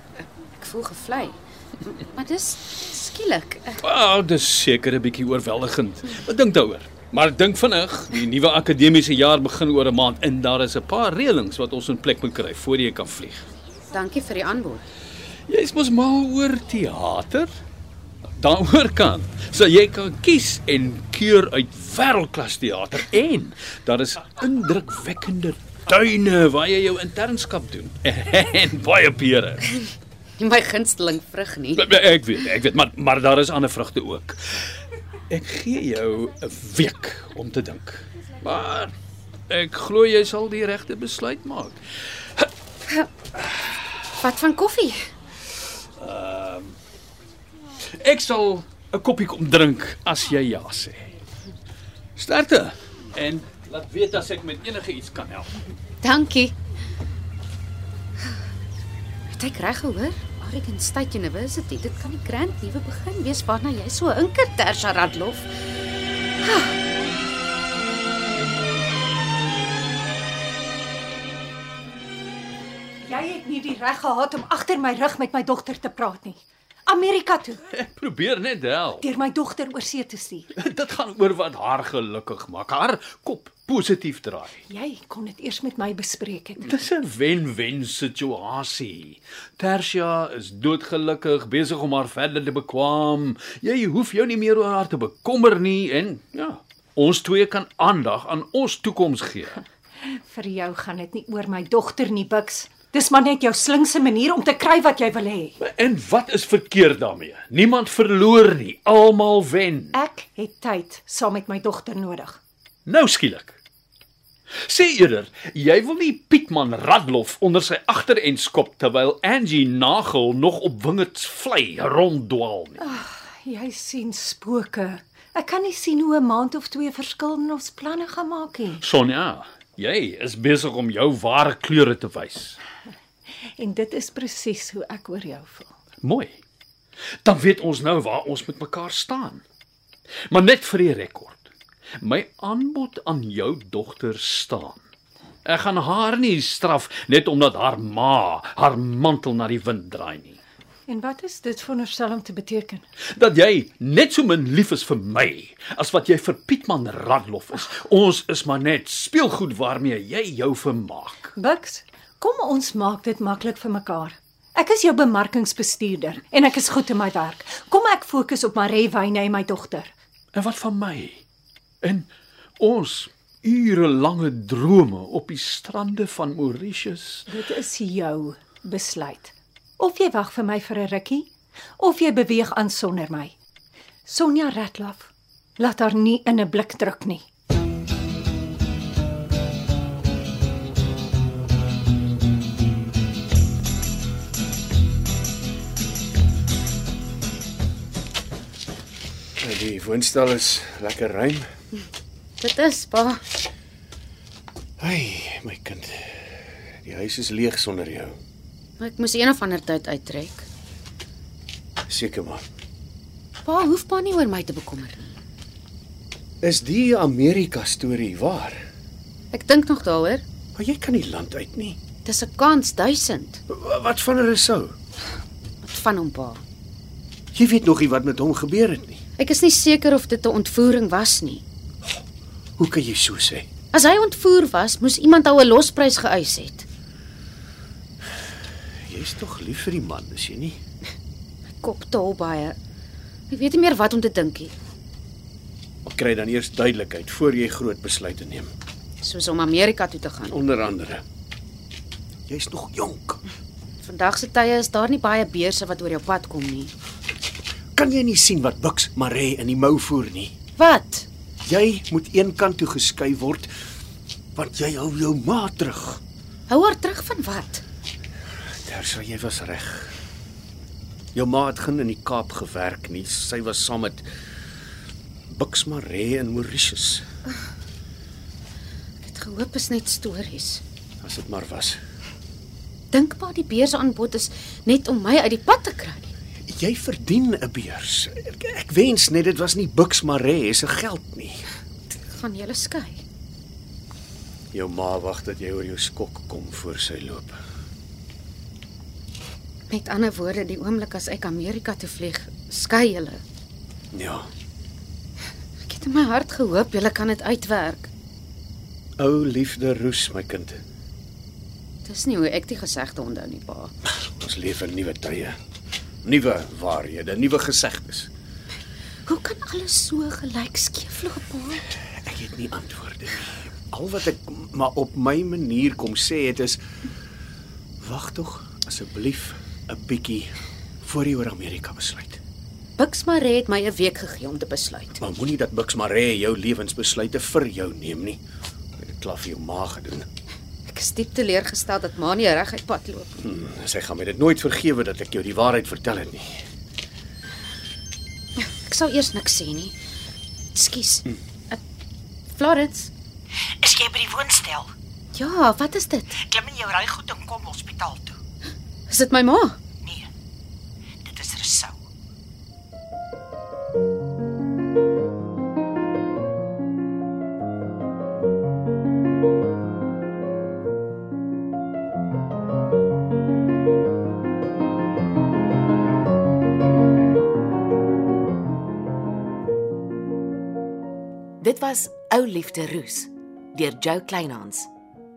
Ek voel gevlei. Maar dis skielik. Ek- Wel, dis seker 'n bietjie oorweldigend. Wat dink daaroor? Maar dink vinnig, die nuwe akademiese jaar begin oor 'n maand en daar is 'n paar reëlings wat ons in plek moet kry voor jy kan vlieg. Dankie vir die aanbod. Jy's mos mal oor teater? Daaroor kan. So jy kan kies en keur uit wêreldklas teater en daar is indrukwekkende tuine waar jy jou internskap doen en baie pere. Nie my gunsteling vrug nie. Ek weet, ek weet, maar maar daar is ander vrugte ook. Ek gee jou 'n week om te dink. Maar ek glo jy sal die regte besluit maak. Wat van koffie? Ek sal 'n koppie kom drink as jy ja sê. Sterkte en laat weet as ek met enige iets kan help. Dankie. Het ek reg gehoor? Oregon State University. Dit kan die grand nuwe begin wees waarna jy so inker Tersha Radloff. Jy het nie die reg gehad om agter my rug met my dogter te praat nie. Amerika toe Ek probeer net help. deur my dogter oor see te stuur. Dit gaan oor wat haar gelukkig maak. Haar kop positief draai. Jy kon dit eers met my bespreek het. Dis 'n wen-wen situasie. Tersia is doodgelukkig besig om haar verder te bekwam. Jy hoef jou nie meer oor haar te bekommer nie en ja, ons twee kan aandag aan ons toekoms gee. Vir jou gaan dit nie oor my dogter nie, Bux. Dis maar net jou slinkse manier om te kry wat jy wil hê. En wat is verkeerd daarmee? Niemand verloor nie, almal wen. Ek het tyd saam met my dogter nodig. Nou skielik. Sê eerder, jy wil nie Pietman Radloff onder sy agterend skop terwyl Angie Nagel nog op wingerd vlei ronddwaal nie. Jy sien spooke. Ek kan nie sien hoe 'n maand of twee verskil in ons planne gemaak het. Sonja, jy is besig om jou ware kleure te wys. En dit is presies hoe ek oor jou voel. Mooi. Dan weet ons nou waar ons met mekaar staan. Maar net vir die rekord. My aanbod aan jou dogter staan. Ek gaan haar nie straf net omdat haar ma haar mantel na die wind draai nie. En wat is dit veronderstel om te beteken? dat jy net so min lief is vir my as wat jy vir Pietman Radloff is. Ons is maar net speelgoed waarmee jy jou vermaak. Bux, kom ons maak dit maklik vir mekaar. Ek is jou bemarkingsbestuurder en ek is goed in my werk. Kom ek fokus op Maree Wyne en my dogter. En wat van my? En ons urelange drome op die strande van Mauritius. Dit is jou besluit. Of jy wag vir my vir 'n rukkie of jy beweeg aan sonder my. Sonja Ratloff, laat haar nie in 'n blik druk nie. Ja, Die woonstel is lekker ruim. Dit is pa. Hey, my kind. Die huis is leeg sonder jou. Maar ek moes een of ander tyd uittrek. Seker maar. Pa hoef pa nie oor my te bekommer nie. Is die Amerika storie waar? Ek dink nog daaroor. Maar jy kan nie land uit nie. Dis 'n kans 1000 Wa- Wat van Rousseau? wat van hom pa. Jy weet nog nie wat met hom gebeur het nie. Ek is nie seker of dit 'n ontvoering was nie. Hoe kan jy so sê? As hy ontvoer was, moes iemand ou 'n losprys geëis het. Jy's tog lief vir die man, is jy nie? My kop tol baie. Ek weet nie meer wat om te dink nie, Maar kry dan eers duidelikheid voor jy groot besluite neem. soos om Amerika toe te gaan. Onder andere. Jy's nog jonk. Vandag se tye is daar nie baie beurse wat oor jou pad kom nie. Kan jy nie sien wat Bux Maree in die mou voer nie? Wat? Jy moet een kant toe geskuif word want jy hou jou ma terug. Hou haar terug van wat? Tersa, jy was reg. Jou ma het geen in die Kaap gewerk nie. Sy was saam met Bux Maree in Mauritius, Ek het gehoop is net stories. as dit maar was. Dink maar die beurse aanbod is net om my uit die pad te kry. Jy verdien 'n beurs. Ek, ek wens net dit was nie Bux Maree se geld nie. Gaan julle skei. Jou ma wag dat jy oor jou skok kom voor sy loop. Met ander woorde, die oomblik as ek Amerika toe vlieg, skei julle. Ja. Ek het in my hart gehoop julle kan dit uitwerk. Ou liefde roes my kind. Dis nie hoe ek die gesegde onthou nie, pa. Ons leef in nuwe tye. Nuwe waarhede, nuwe gesegdes. Hoe kan alles so gelyk skeefloop, pa? Ek het nie antwoorde nie. Al wat ek maar op my manier kom sê het is wag tog asseblief 'n bietjie voor jy oor Amerika besluit. Bux Maree het my 'n week gegee om te besluit. Maar moenie dat Bux Maree jou lewensbesluite vir jou neem nie. Hy het Dit klaf vir jou ma gedoen. Ek is diep teleurgestel dat ma nie reguit pad loop nie. Hmm, sy gaan my dit nooit vergewe dat ek jou die waarheid vertel het nie. Ek sou eers niks sê nie. Ekskuus. Hm. Ek Florence. Is jy by die woonstel? Ja, wat is dit? Klim in jou ry goed en kom hospitaal toe. Is dit my ma? Nee. Dit is Rousseau. Dit was Ou Liefde Roos deur Jo Kleinhans.